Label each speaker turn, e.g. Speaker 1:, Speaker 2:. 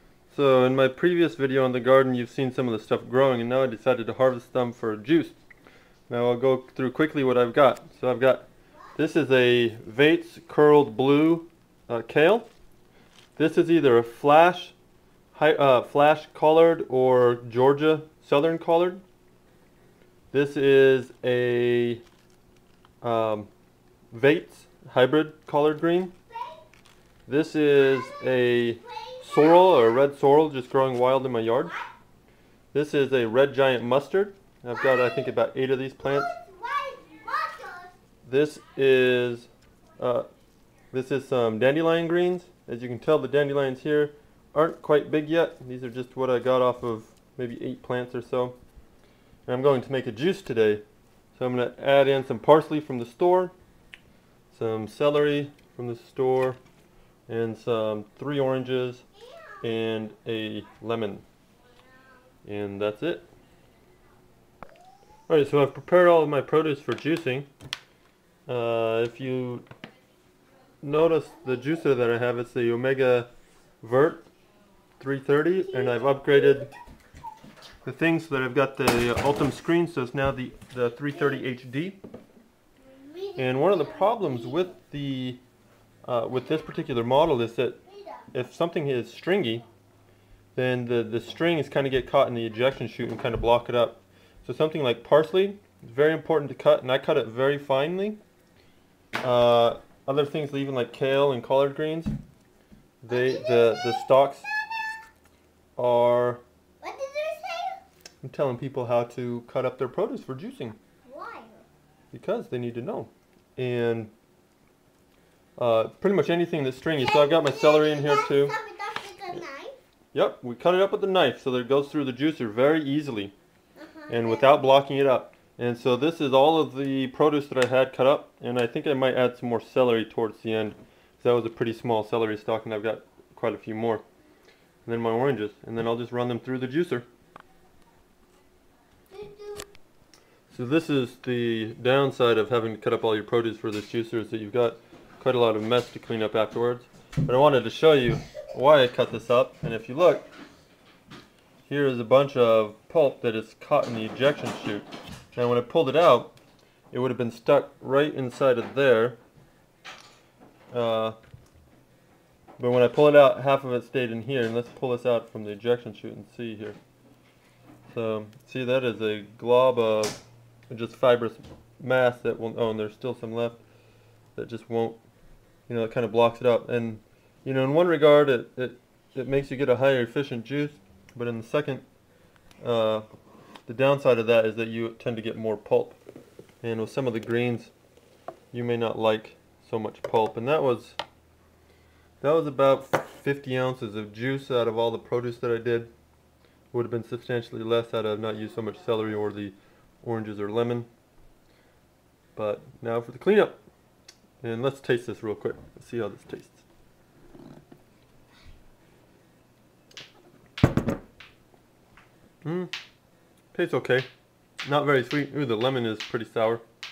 Speaker 1: So in my previous video on the garden you've seen some of the stuff growing and now I decided to harvest them for juice. Now I'll go through quickly what I've got. So I've got, this is a Vates curled blue uh, kale. This is either a flash, high, uh, flash collard or Georgia southern collard. This is a um, Vates hybrid collard green. This is a sorrel or a red sorrel just growing wild in my yard. This is a red giant mustard. I've got I think about eight of these plants. This is uh, this is some dandelion greens. As you can tell the dandelions here aren't quite big yet. These are just what I got off of maybe eight plants or so. And I'm going to make a juice today. So I'm going to add in some parsley from the store, some celery from the store, and some three oranges and a lemon. And that's it. Alright, so I've prepared all of my produce for juicing. Uh, if you notice the juicer that I have, it's the Omega Vert 330 and I've upgraded the things so that I've got the Ultem screen so it's now the, the 330 HD. And one of the problems with the uh, with this particular model is that if something is stringy, then the, the strings kind of get caught in the ejection chute and kind of block it up. So something like parsley is very important to cut, and I cut it very finely. Uh, other things, even like kale and collard greens, they the the stalks are.
Speaker 2: What did you say?
Speaker 1: I'm telling people how to cut up their produce for juicing.
Speaker 2: Why?
Speaker 1: Because they need to know. And uh, pretty much anything that's stringy. So I've got my celery in here too. Yep, we cut it up with a knife so that it goes through the juicer very easily
Speaker 2: Uh-huh.
Speaker 1: and without blocking it up. And so this is all of the produce that I had cut up and I think I might add some more celery towards the end because that was a pretty small celery stalk and I've got quite a few more. And then my oranges and then I'll just run them through the juicer. So this is the downside of having to cut up all your produce for this juicer is that you've got quite a lot of mess to clean up afterwards. But I wanted to show you why I cut this up. And if you look, here is a bunch of pulp that is caught in the ejection chute. Now when I pulled it out, it would have been stuck right inside of there. Uh, but when I pull it out, half of it stayed in here. And let's pull this out from the ejection chute and see here. So, see that is a glob of just fibrous mass that will, oh, and there's still some left that just won't, you know, it kind of blocks it up. And, you know, in one regard, it, it, it makes you get a higher efficient juice, but in the second, uh, the downside of that is that you tend to get more pulp. And with some of the greens, you may not like so much pulp. And that was, that was about 50 ounces of juice out of all the produce that I did. Would have been substantially less had I not used so much celery or the oranges or lemon. But now for the cleanup. And let's taste this real quick. Let's see how this tastes. Mmm. Tastes okay. Not very sweet. Ooh, the lemon is pretty sour.